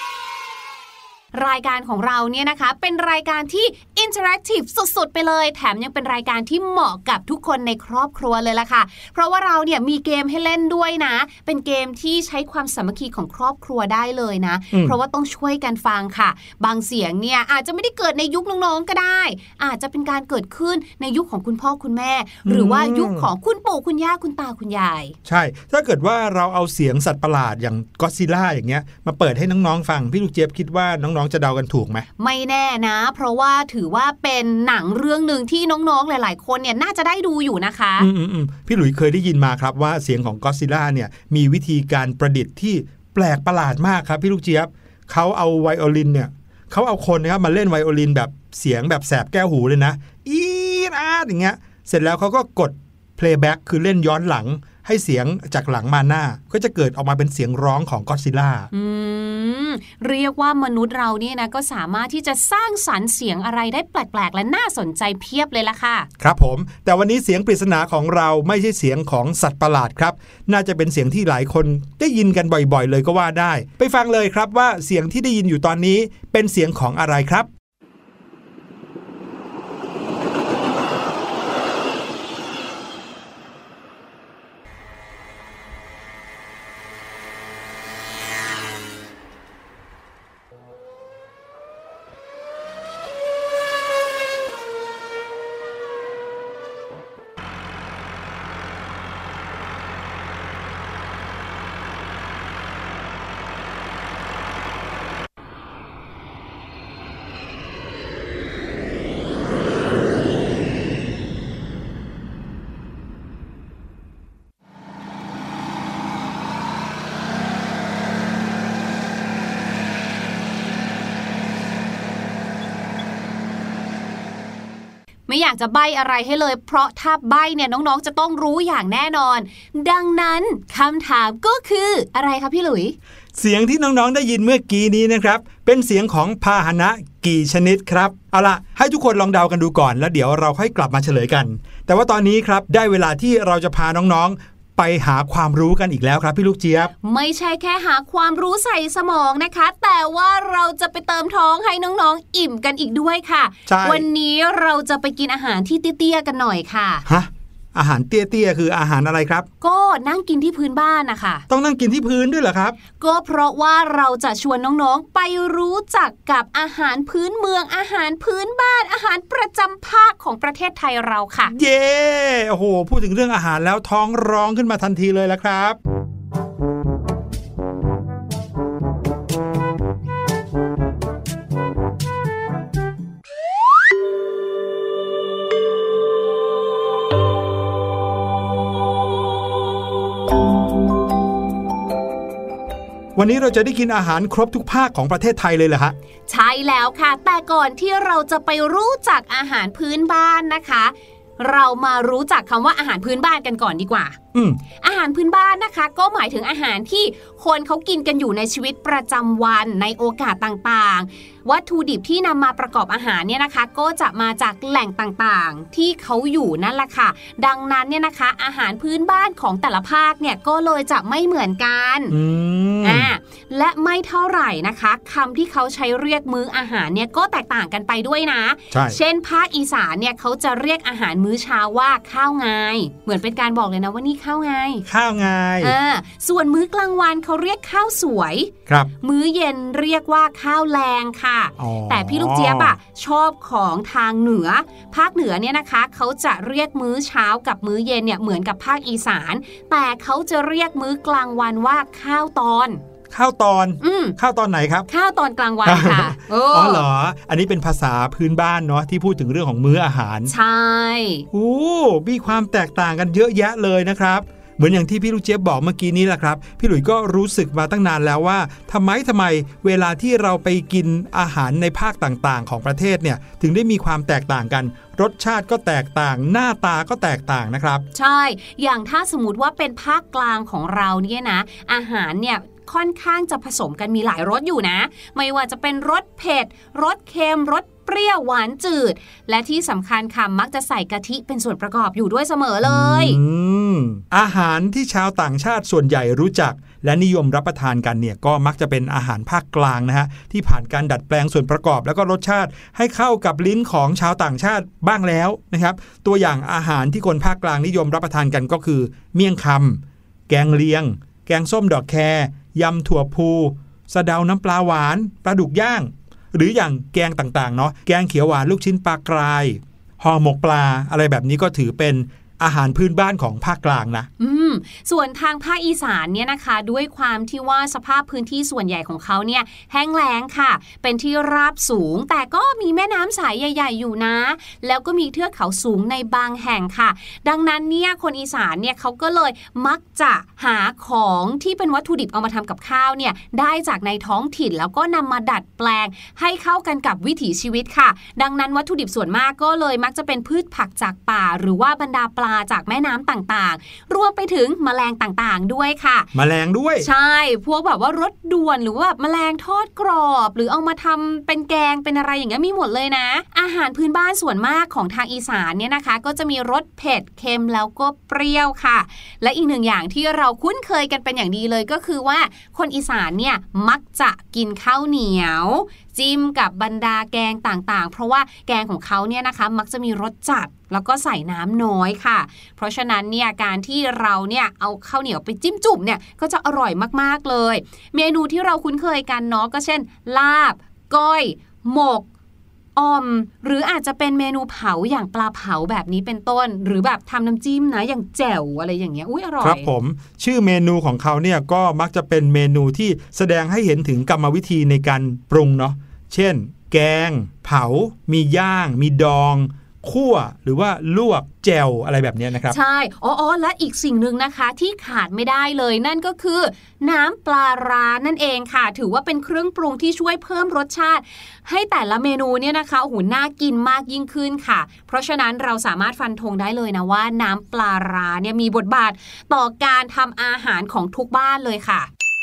รายการของเราเนี่ยนะคะ เป็นรายการที่อินเทอร์แอคทีฟสุดๆ ไปเลย แถมยังเป็นรายการที่เหมาะกับทุกคนในครอบครัวเลยล่ะค่ะ เพราะว่าเราเนี่ยมีเกมให้เล่นด้วยนะ เป็นเกมที่ใช้ความสามัคคีของครอบครัวได้เลยนะอืมเพราะว่าต้องช่วยกันฟังค่ะ บางเสียงเนี่ยอาจจะไม่ได้เกิดในยุคน้องๆก็ได้ อาจจะเป็นการเกิดขึ้นในยุคของคุณพ่อคุณแม่ หรือว่ายุคของคุณปู่คุณย่าคุณตาคุณยาย ใช่ ถ้าเกิดว่าเราเอาเสียงสัตว์ประหลาดอย่างก็ซิล่าอย่างเงี้ยมาเปิดให้น้องๆฟังพี่ลูกเจี๊ยบคิดว่าน้องๆจะเดากันถูกไหมไม่แน่นะ เพราะว่าถือว่าเป็นหนังเรื่องหนึ่งที่น้องๆหลาย ๆ คนเนี่ยน่าจะได้ดูอยู่นะคะอืมอืมอืมพี่หลุยเคยได้ยินมาครับว่าเสียงของก็ซิล่าเนี่ยมีวิธีการประดิษฐ์ที่แปลกประหลาดมากครับพี่ลูกเจี๊ยบเขาเอาไวโอลินเนี่ยเขาเอาคนนะครับมาเล่นไวโอลินแบบเสียงแบบแสบแก้วหูเลยนะอีดอาดอย่างเงี้ยเสร็จแล้วเขาก็กด playback คือเล่นย้อนหลัง ให้เสียงจากหลังมาหน้า ก็จะเกิดออกมาเป็นเสียงร้องของก็ซิล่าอืมเรียกว่ามนุษย์เราเนี่ยนะก็สามารถที่จะสร้างสรรค์เสียงอะไรได้แปลก ๆ และน่าสนใจเพียบเลยล่ะค่ะ ครับผม แต่วันนี้เสียงปริศนาของเราไม่ใช่เสียงของสัตว์ประหลาดครับ น่าจะเป็นเสียงที่หลายคนได้ยินกันบ่อยๆ เลยก็ว่าได้ ไปฟังเลยครับว่าเสียงที่ได้ยินอยู่ตอนนี้เป็นเสียงของอะไรครับ ไม่อยากจะใบอะไรให้เลย เพราะถ้าใบเนี่ยน้องๆ จะต้องรู้อย่างแน่นอน ดังนั้นคำถามก็คืออะไรคะพี่หลุย เสียงที่น้องๆ ได้ยินเมื่อกี้นี้นะครับ เป็นเสียงของพาหนะกี่ชนิดครับ เอาล่ะให้ทุกคนลองเดากันดูก่อน แล้วเดี๋ยวเราค่อยกลับมาเฉลยกัน แต่ว่าตอนนี้ครับได้เวลาที่เราจะพาน้องๆ ไปหาความรู้กันอีกแล้วครับพี่ลูกเจี๊ยบ ไม่ใช่แค่หาความรู้ใส่สมองนะคะ แต่ว่าเราจะไปเติมท้องให้น้องๆ อิ่มกันอีกด้วยค่ะใช่วันนี้เราจะไปกินอาหารที่เตี้ยๆกันหน่อยค่ะฮะ อาหารเตี้ยๆคืออาหารอะไรครับ ก็นั่งกินที่พื้นบ้านนะคะต้องนั่งกินที่พื้นด้วยเหรอครับ ก็เพราะว่าเราจะชวนน้องๆไปรู้จักกับอาหารพื้นเมืองอาหารพื้นบ้านอาหารประจำภาคของประเทศไทยเราค่ะ เย้โอ้โหพูดถึงเรื่องอาหารแล้วท้องร้องขึ้นมาทันทีเลยแล้วครับ วันนี้เราจะได้กินอาหารครบทุกภาคของประเทศไทยเลยเหรอฮะใช่แล้วค่ะ แต่ก่อนที่เราจะไปรู้จักอาหารพื้นบ้านนะคะ เรามารู้จักคำว่าอาหารพื้นบ้านกันก่อนดีกว่าอืมอาหารพื้นบ้านนะคะ ก็หมายถึงอาหารที่คนเขากินกันอยู่ในชีวิตประจำวันในโอกาสต่างๆ วัตถุดิบที่นำมาประกอบอาหารเนี่ยนะคะ ก็จะมาจากแหล่งต่างๆ ที่เขาอยู่นั่นแหละค่ะ ดังนั้นเนี่ยนะคะ อาหารพื้นบ้านของแต่ละภาคเนี่ยก็เลยจะไม่เหมือนกันอืมอ่าและไม่เท่าไหร่นะคะคำที่เขาใช้เรียกมื้ออาหารเนี่ยก็แตกต่างกันไปด้วยนะใช่เช่น ภาคอีสานเนี่ยเขาจะเรียกอาหารมื้อเช้าว่าข้าวงายเหมือนเป็นการบอกเลยนะว่านี่ข้าวงายข้าวไงอ่าส่วนมื้อกลางวันเขาเรียกข้าวสวยครับ มื้อเย็นเรียกว่าข้าวแรงค่ะอ๋อแต่พี่ลูกเจี๊ยบอะชอบของทางเหนือ ภาคเหนือเนี่ยนะคะ เขาจะเรียกมื้อเช้ากับมื้อเย็นเนี่ยเหมือนกับภาคอีสาน แต่เขาจะเรียกมื้อกลางวันว่าข้าวตอนข้าวตอนอืมข้าวตอนไหนครับ ข้าวตอนกลางวันค่ะโอ๋อเหรอ อันนี้เป็นภาษาพื้นบ้านเนาะที่พูดถึงเรื่องของมื้ออาหาร ใช่ โอ้ มีความแตกต่างกันเยอะแยะเลยนะครับ เหมือนอย่างที่พี่ลูกเจี๊ยบบอกเมื่อกี้นี้แหละครับ พี่หลุยก็รู้สึกมาตั้งนานแล้วว่าทำไมทำไมเวลาที่เราไปกินอาหารในภาคต่างๆ ของประเทศเนี่ยถึงได้มีความแตกต่างกัน รสชาติก็แตกต่าง หน้าตาก็แตกต่างนะครับ ใช่ อย่างถ้าสมมติว่าเป็นภาคกลางของเราเนี่ยนะ อาหารเนี่ยค่อนข้างจะผสมกันมีหลายรสอยู่นะ ไม่ว่าจะเป็นรสเผ็ดรสเค็มรส เปรี้ยวหวานจืด และที่สำคัญค่ะมักจะใส่กะทิเป็นส่วนประกอบอยู่ด้วยเสมอเลยออาหารที่ชาวต่างชาติส่วนใหญ่รู้จัก และนิยมรับประทานกันเนี่ยก็มักจะเป็นอาหารภาคกลางนะฮะที่ผ่านการดัดแปลงส่วนประกอบ แล้วก็รสชาติให้เข้ากับลิ้นของชาวต่างชาติบ้างแล้วนะครับ ตัวอย่างอาหารที่คนภาคกลางนิยมรับประทานกันก็คือ เมี่ยงคำแกงเลียง แกงส้มดอกแครยำถั่วพูสะเดาน้ำปลาหวาน ปลาดุกย่าง หรืออย่างแกงต่างๆเนาะแกงเขียวหวานลูกชิ้นปลากรายห่อหมกปลาอะไรแบบนี้ก็ถือเป็น อาหารพื้นบ้านของภาคกลางนะ อืม ส่วนทางภาคอีสานเนี่ยนะคะ ด้วยความที่ว่าสภาพพื้นที่ส่วนใหญ่ของเขาเนี่ยแห้งแล้งค่ะ เป็นที่ราบสูง แต่ก็มีแม่น้ำสายใหญ่ ๆ อยู่นะ แล้วก็มีเทือกเขาสูงในบางแห่งค่ะ ดังนั้นเนี่ยคนอีสานเนี่ยเขาก็เลยมักจะหาของที่เป็นวัตถุดิบเอามาทำกับข้าวเนี่ยได้จากในท้องถิ่นแล้วก็นำมาดัดแปลง ให้เข้ากันกับวิถีชีวิตค่ะ ดังนั้นวัตถุดิบส่วนมากก็เลยมักจะเป็นพืชผักจากป่า หรือว่าบรรดาปลาจากแม่น้ำต่างๆ รวมไปถึงแมลงต่างๆ ด้วยค่ะมแมลงด้วย ใช่ พวกแบบว่ารสด่วนหรือว่าแบบแมลงทอดกรอบ หรือเอามาทำเป็นแกงเป็นอะไรอย่างเงี้ยมีหมดเลยนะ อาหารพื้นบ้านส่วนมากของทางอีสานเนี่ยนะคะ ก็จะมีรสเผ็ดเค็มแล้วก็เปรี้ยวค่ะ และอีกหนึ่งอย่างที่เราคุ้นเคยกันเป็นอย่างดีเลยก็คือว่าคนอีสานเนี่ยมักจะกินข้าวเหนียว จิ้มกับบรรดาแกงต่างๆ เพราะว่าแกงของเขาเนี่ยนะคะมักจะมีรสจัดแล้วก็ใส่น้ำน้อยค่ะ เพราะฉะนั้นเนี่ยการที่เราเนี่ยเอาข้าวเหนียวไปจิ้มจุ่มเนี่ยก็จะอร่อยมากๆเลย เมนูที่เราคุ้นเคยกันเนาะก็เช่น ลาบ ก้อย หมกออมหรืออาจจะเป็นเมนูเผาอย่างปลาเผาแบบนี้เป็นต้น หรือแบบทำน้ำจิ้มนะอย่างแจ่วอะไรอย่างเงี้ยอุ้ยอร่อยครับผมชื่อเมนูของเขาเนี่ยก็มักจะเป็นเมนูที่แสดงให้เห็นถึงกรรมวิธีในการปรุงเนาะ เช่น แกง เผา มีย่าง มีดองคั่วหรือว่าลวกแจวอะไรแบบนี้นะครับ ใช่อ๋อและอีกสิ่งหนึ่งนะคะที่ขาดไม่ได้เลยนั่นก็คือ น้ำปลาร้านั่นเองค่ะ ถือว่าเป็นเครื่องปรุงที่ช่วยเพิ่มรสชาติ ให้แต่ละเมนูเนี่ยนะคะโอ้โหน่ากินมากยิ่งขึ้นค่ะ เพราะฉะนั้นเราสามารถฟันธงได้เลยนะว่า น้ำปลาร้าเนี่ยมีบทบาทต่อการทำอาหารของทุกบ้านเลยค่ะ